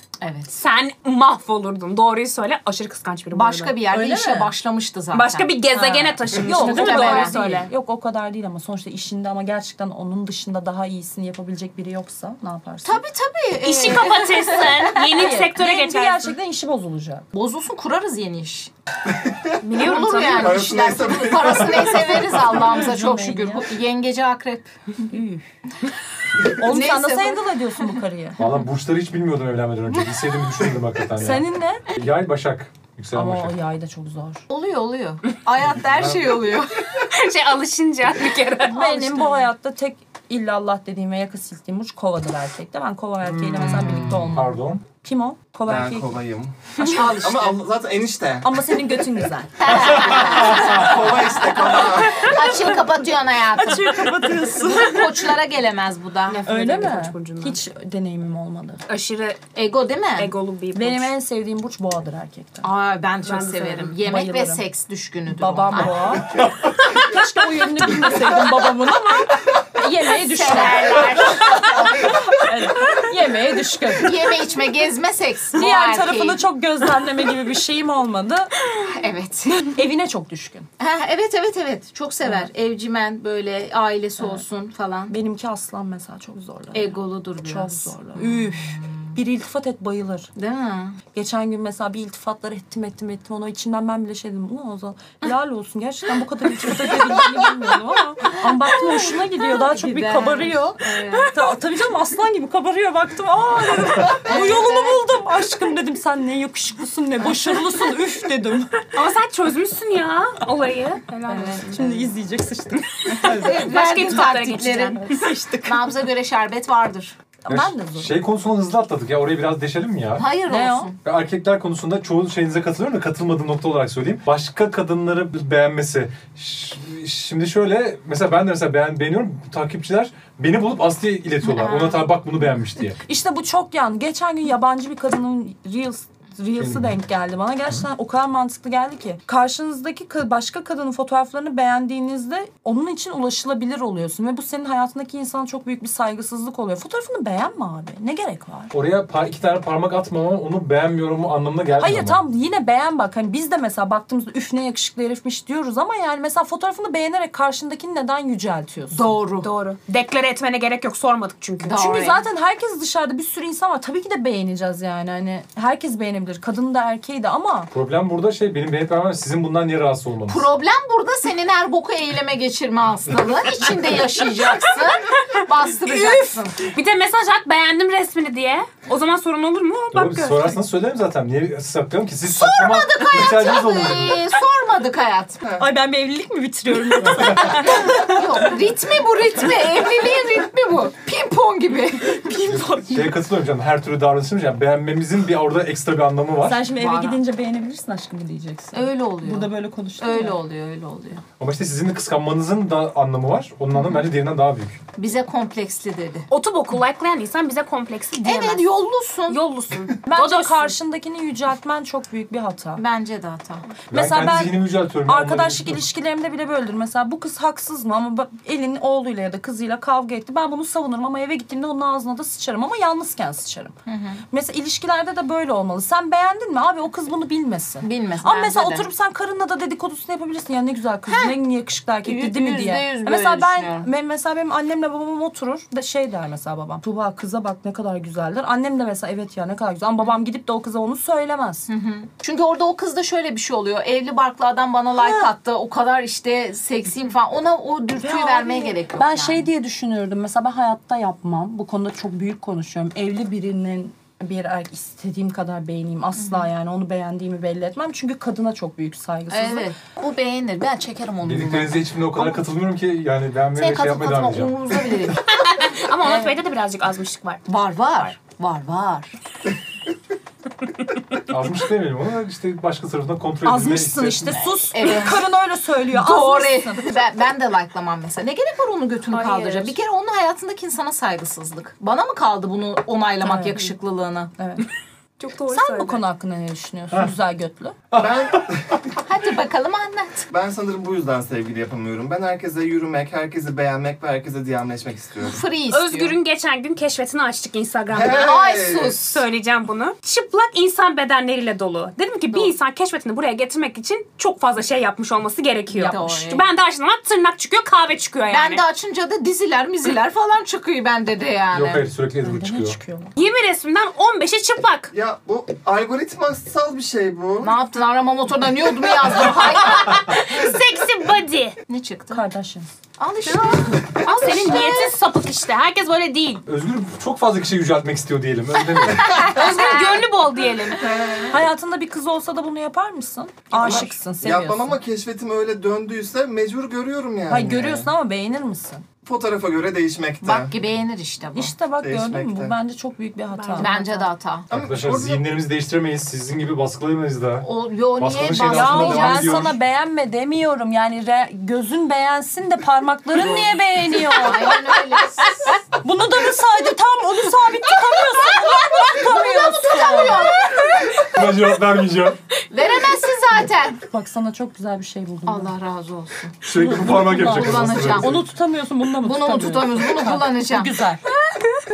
Evet. Sen mahvolurdun. Doğruyu söyle. Aşırı kıskanç biri bu arada. Başka bir yerde Öyle işe mi? başlamıştı zaten. Başka bir gezegene Yok, taşınmıştı o değil mi? kadar Doğruyu Doğru değil. söyle. Yok o kadar değil ama sonuçta işinde ama gerçekten onun dışında daha iyisini yapabilecek biri yoksa ne yaparsın? Tabii tabii. Ee, İşi kapatırsın. Yeni bir sektöre Benim bir geçersin. gerçekten işi bozulacak. Bozulsun kurarız yeni iş. Biliyorum Olur tabii. yani Parası işler. neyse veririz. Parası neyse veririz Allah'ımıza çok Canım şükür. benim Bu Yengece akrep. Oğlum sen nasıl Neyse, handle ediyorsun bu karıyı? Valla burçları hiç bilmiyordum evlenmeden önce. Bilseydim düşünürdüm hakikaten ya. Senin ne? Yay Başak. Yükselen Ama o Başak. yay da çok zor. Oluyor oluyor. Hayatta her şey oluyor. Şey alışınca bir kere. Benim bu hayatta Hmm. tek illallah dediğim ve yakı sildiğim burç kovadır erkekte. Ben kova erkeğiyle mesela birlikte olmam. Pardon. Kim o? Kova Ben erkek. kovayım. Al işte. Ama abla- zaten enişte. Ama senin götün güzel. Kova işte kova. Açığı kapatıyorsun hayatım. Açıyor kapatıyorsun. Koçlara gelemez bu da. Öyle mi? Koç burcundan. Hiç deneyimim olmadı. Aşırı Ego değil mi? egolu bir burç. Benim en sevdiğim burç boğadır erkekten. Aa, ben çok Ben de severim. severim. Yemek ve Bayılırım. seks düşkünüdür Babam onlar. boğa. Keşke o yönünü bilmeseydim babamın ama yemeğe düşkün. Evet, yemeğe düşkün. Yeme içme gezme seks. Bu Diğer erkeğin- tarafını çok gözlemleme gibi bir şeyim olmadı. Evet. Evine çok düşkün. Ha, evet evet evet. Çok sever. Evcimen böyle ailesi olsun falan. Benimki aslan mesela çok zorlar. Egoludur biraz. Çok zorlar. Üf. Bir iltifat et bayılır. Değil mi? Geçen gün mesela bir iltifatlar ettim ettim ettim ona içinden ben bile şey dedim. Ulan o zaman helal olsun gerçekten bu kadar iltifat edebildiğini bilmiyorum ama. Ama baktım hoşuna gidiyor daha çok bir Gider. kabarıyor. Ta- tabii canım aslan gibi kabarıyor baktım. Aa dedim bu yolunu buldum. Aşkım dedim sen ne yakışıklısın ne başarılısın üf dedim. Ama sen çözmüşsün ya olayı. Helal olsun. Şimdi izleyecek sıçtık. Başka Verdiğim iltifatlara taktikleri. geçeceğim. Sıçtık. Nabza göre şerbet vardır. Ya Ben de ş- zor. Şey konusunu hızlı atladık ya orayı biraz deşelim mi ya? Hayır Ne olsun. Ya Erkekler konusunda çoğu şeyinize katılıyorum da katılmadığım nokta olarak söyleyeyim. Başka kadınları beğenmesi. Ş- Şimdi şöyle mesela ben de mesela beğen, beğeniyorum. Takipçiler beni bulup Aslı'ya iletiyorlar. Ona tabi bak bunu beğenmiş diye. İşte bu çok yan. Geçen gün yabancı bir kadının Reels Reels'ı denk geldi bana. Gerçekten o kadar mantıklı geldi ki. Karşınızdaki ka- başka kadının fotoğraflarını beğendiğinizde onun için ulaşılabilir oluyorsun. Ve bu senin hayatındaki insana çok büyük bir saygısızlık oluyor. Fotoğrafını beğenme abi. Ne gerek var? Oraya par- iki tane parmak atmama onu beğenmiyorum anlamına gelmiyor Hayır ama. tam yine beğen bak. Hani biz de mesela baktığımızda üf ne yakışıklı herifmiş diyoruz ama yani mesela fotoğrafını beğenerek karşındakini neden yüceltiyorsun? Doğru. Doğru. Deklare etmene gerek yok sormadık çünkü. Doğru. Çünkü zaten herkes dışarıda bir sürü insan var. Tabii ki de beğeneceğiz yani. Hani herkes beğenebilir. Kadın da erkeği de ama Problem burada şey benim beğenip beğenmem sizin bundan niye rahatsız olmanız. Problem burada senin her boku eyleme geçirme hastalığın içinde yaşayacaksın. Bastıracaksın. Bir de mesaj at beğendim resmini diye. O zaman sorun olur mu? Doğru, Bak biz gör. sorarsanız söylerim zaten. Niye saklıyorum ki? Siz Sormadık ihtiyacınız olur. Ee, sormadık hayat. Ay ben bir evlilik mi bitiriyorum? Yok, ritmi bu ritmi. Evliliğin ritmi bu. Pimpon gibi. Şeye katılıyorum canım. Her türlü davranışımız yani beğenmemizin bir orada ekstra bir anlamı var. Sen şimdi eve Bana. gidince beğenebilirsin aşkımı diyeceksin. Öyle oluyor. Burada böyle konuştun Öyle ya. oluyor, öyle oluyor. Ama işte sizin de kıskanmanızın da anlamı var. Onun anlamı bence diğerinden daha büyük. Bize kompleksli dedi. Otu boku likelayan insan bize kompleksi diyemez. Evet, yollusun. Yollusun. Bence Godoşsun. karşındakini yüceltmen çok büyük bir hata. Bence de hata. Mesela ben kendi ben zihnimi yüceltiyorum. ya, Arkadaşlık onları ilişkilerimde bile böyledir. Mesela bu kız haksız mı ama bak elin oğluyla ya da kızıyla kavga etti. Ben bunu savunurum ama eve gittiğimde onun ağzına da sıçarım ama yalnızken sıçarım. Mesela ilişkilerde de böyle olmalı. Sen beğendin mi abi o kız bunu bilmesin. Bilmesin. Ama bence mesela de. oturup sen karınla da dedikodusunu yapabilirsin. Ya ne güzel kız, ne yakışıklı erkek Yüz- dedi mi yüzde diye. yüz Ya böyle mesela ben düşünüyorum. ben- mesela benim annemle babam oturur da şey der mesela babam. Tuba kıza bak ne kadar güzeldir. Annem de mesela evet ya ne kadar güzel. Ama babam gidip de o kıza onu söylemez. Çünkü orada o kızda şöyle bir şey oluyor. Evli barklı adam bana like attı. O kadar işte seksiyim falan. Ona o dürtüyü Ya vermeye abi, gerek yok. Ben yani. şey diye düşünürdüm. Mesela ben hayatta yapmam. Bu konuda çok büyük konuşuyorum. Evli birinin bir erkek istediğim kadar beğeneyim. Asla yani onu beğendiğimi belli etmem. Çünkü kadına çok büyük saygısızlık. Evet. O beğenir. Ben çekerim onu. Dediklerinize hiçbirine o kadar katılmıyorum ki yani Sen beğenmeye ve şey katıl yapmaya devam katılma edeceğim. umurumuzda bile değil. Ama Onat Bey'de de birazcık azmışlık var. Var var. Var var. Azmış demeyelim ama işte başka tarafından kontrol edilme Azmışsın istedim. işte sus. Evet. Karın öyle söylüyor. Doğru. Azmışsın. Ben, ben de like'lamam mesela. Ne gerek var onun götünü Hayır. kaldıracak? Bir kere onun hayatındaki insana saygısızlık. Bana mı kaldı bunu onaylamak Evet. yakışıklılığını? Evet. Çok doğru Sen bu konu hakkında ne düşünüyorsun güzel götlü? Ben Hadi bakalım anlat. ben sanırım bu yüzden sevgili yapamıyorum. Ben herkese yürümek, herkesi beğenmek ve herkese diyamleşmek istiyorum. Free istiyor. Özgür'ün geçen gün keşfetini açtık Instagram'da. Hey! Ay sus. Söyleyeceğim bunu. Çıplak insan bedenleriyle dolu. Dedim ki bir insan keşfetini buraya getirmek için çok fazla şey yapmış olması gerekiyor. Yapmış. Doğru. Ben de açtığımda tırnak çıkıyor, kahve çıkıyor yani. Ben de açınca da diziler miziler falan çıkıyor bende de yani. Yok hayır sürekli ezilip Ne çıkıyor. çıkıyor? Yirmi resimden 15'e çıplak. Ya bu algoritmasal bir şey bu. Ne yaptın arama motoruna niye olduğunu yazdın? Hayır. Sexy body. ne çıktı? Kardeşim. Al işte. Ama senin niyetin sapık işte. Herkes böyle değil. Özgür çok fazla kişi yüceltmek istiyor diyelim. Öyle demeyelim. Özgür'ün gönlü bol diyelim. Hayatında bir kız olsa da bunu yapar mısın? Aşıksın, seviyorsun. Yapmam ama keşfetim öyle döndüyse mecbur görüyorum yani. Hayır görüyorsun ama beğenir misin? fotoğrafa göre değişmekte. Bak ki beğenir işte bu. İşte bak gördün mü Değişmekte. bu bence çok büyük bir hata. Bence de hata. Ama Arkadaşlar orada- zihinlerimizi değiştiremeyiz. Sizin gibi baskılayamayız da. O, yo niye Başka bir şey Ya Aslında devam ben baskılayacağız? ediyor. sana beğenme demiyorum. Yani re- gözün beğensin de parmakların niye beğeniyor? Aynen öyle. Bunu da mı saydı? Tam onu sabit tutamıyorsun. Bunu da mı tutamıyorsun? Ben cevap vermeyeceğim. Veremezsin zaten. Bak sana çok güzel bir şey buldum. ben. Allah razı olsun. Sürekli bu parmak yapacak. Kullanacağım. Onu tutamıyorsun. Bunu da mı Bunu mu tutamıyorsun? tutamıyoruz? Bunu Bu kullanacağım. güzel.